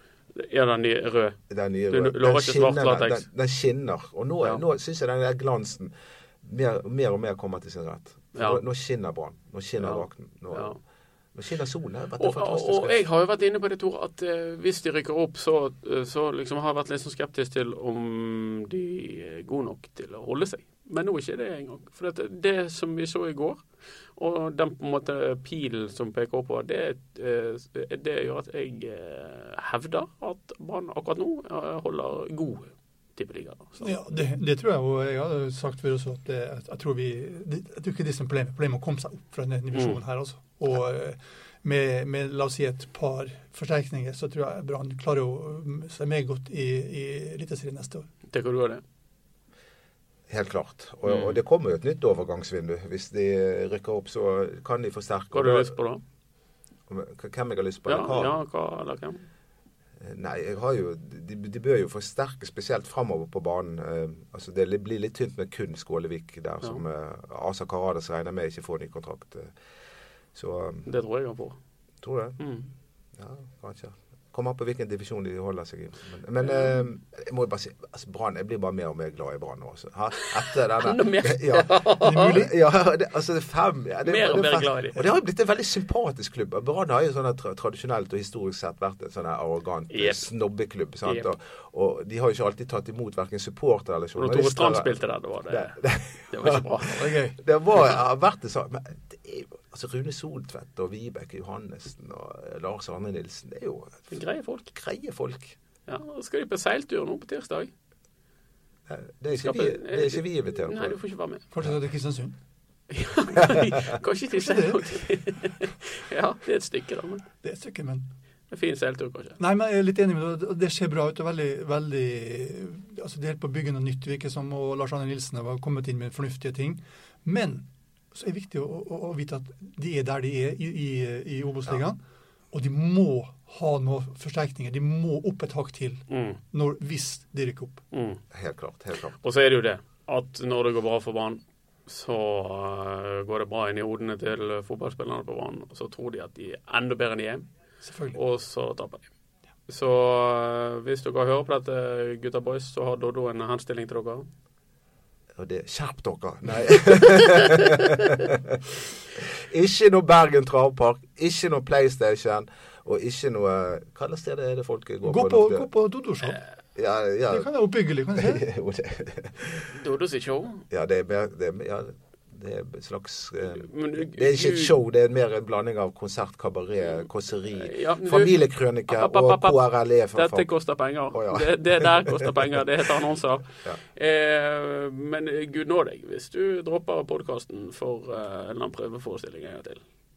Ja, den nye rød. Den nye Du røde. lover Den ikke svart skinner, latex? Den, den skinner. Og nå, Ja. nå syns jeg den der glansen mer, mer og mer kommer til sin rett. For Ja. Nå, nå skinner brann. Nå skinner Ja. drakten. Nå, Ja. nå skinner solen. Det har vært Og, en og, fantastisk og jeg har jo vært inne på det, Tor, at eh, hvis de rykker opp, så, eh, så liksom har jeg vært litt sånn skeptisk til om de er gode nok til å holde seg. Men nå er ikke det engang. For det, det som vi så i går, og den på en måte pilen som peker oppover, det, eh, det gjør at jeg eh, hevder at Brann akkurat nå eh, holder god tippeliga. Så- Ja, det, det tror jeg, og jeg har sagt før også at det, at jeg tror vi det, Jeg tror ikke det er sånn problem, problem å komme seg opp fra denne divisjonen her, altså. Og eh, med, med, la oss si, et par forsterkninger, så tror jeg Brann klarer å mm, seg meget godt i, i Eliteserien neste år. Tenker du av det? Helt klart. Og, Mm. og det kommer jo et nytt overgangsvindu. Hvis de rykker opp, så kan de forsterke. Hva har du lyst på da? Hvem jeg har lyst på? Ja, eller hva? ja, hva eller hvem? Nei, jeg har jo, de, de bør jo forsterke spesielt framover på banen. Eh, altså Det li- blir litt tynt med kun Skålevik der, Ja. som eh, Asa Karadas regner med ikke får ny kontrakt. eh. Så eh, Det tror jeg han får. tror du det? Mm. Ja, kanskje. Kommer an på hvilken divisjon de holder seg i. Men, men eh, jeg må jo bare si altså Brann, jeg blir bare mer og mer glad i Brann nå. Altså. Her, etter denne Enda mer. Ja, Er det mulig? ja det, altså det er fem ja, det, Mer og det mer er fem. glad i de. Og det har jo blitt en veldig sympatisk klubb. Brann har jo sånn at tra tradisjonelt og historisk sett vært en sånn her arrogant Jep. snobbeklubb. Sant? Jep. Og, og de har jo ikke alltid tatt imot verken supporter eller Og når Tore Strand spilte der, da var det, Det- det- det var ikke bra. Det er gøy. Det var, har vært det samme. Men det er jo- Altså Rune Soltvedt og Vibeke Johannessen og eh, Lars Arne Nilsen, det er jo Greie folk. greie folk. Ja, og skal de på seiltur nå på tirsdag? Det er ikke vi, det er ikke vi invitert Nei, du på. får ikke være med. Kanskje det er Kristiansund. kanskje til seiltur. ja, det er et stykke, da. Men Det er et stykke, men en fin seiltur, kanskje. Nei, men jeg er litt enig med deg. og Det ser bra ut. og veldig, veldig, altså Det er helt på å bygge noe nytt. Det virker som og Lars Arne Nilsen har kommet inn med fornuftige ting. Men så er det viktig å, å, å vite at de er der de er i, i, i Obos-ligaen. Og de må ha noen forsterkninger. De må opp et hakk til Mm, når, hvis de rykker opp. mm. Helt klart. helt klart. Og så er det jo det at når det går bra for banen, så eh, går det bra inn i hodene til fotballspillerne på banen. Og så tror de at de er enda bedre enn de er, Selvfølgelig. og så taper de. Så eh, hvis dere hører på dette, gutta boys, så har Doddo en henstilling til dere. Og det Skjerp dere! Nei. ikke noe Bergen travpark, ikke noe PlayStation, og ikke noe Hva slags sted er det folk går Gå på, på? gå på Dodo-shop. Ja, ja. Det kan være oppbyggelig. kan du se. Jo, det- Doddos er show. ja, det er mer det er, ja, det er et slags eh, Men du- Det er ikke et du- show, det er mer en blanding av konsert, kabaret, kåseri, Ja, men du- familiekrøniker App, app, og app, app. KRLE. E, for Dette faen. koster penger. Å, ja. det, det der koster penger. Det heter annonser. Ja. Eh, men gud nå deg hvis du dropper podkasten for eh, en eller annen prøveforestilling en gang til.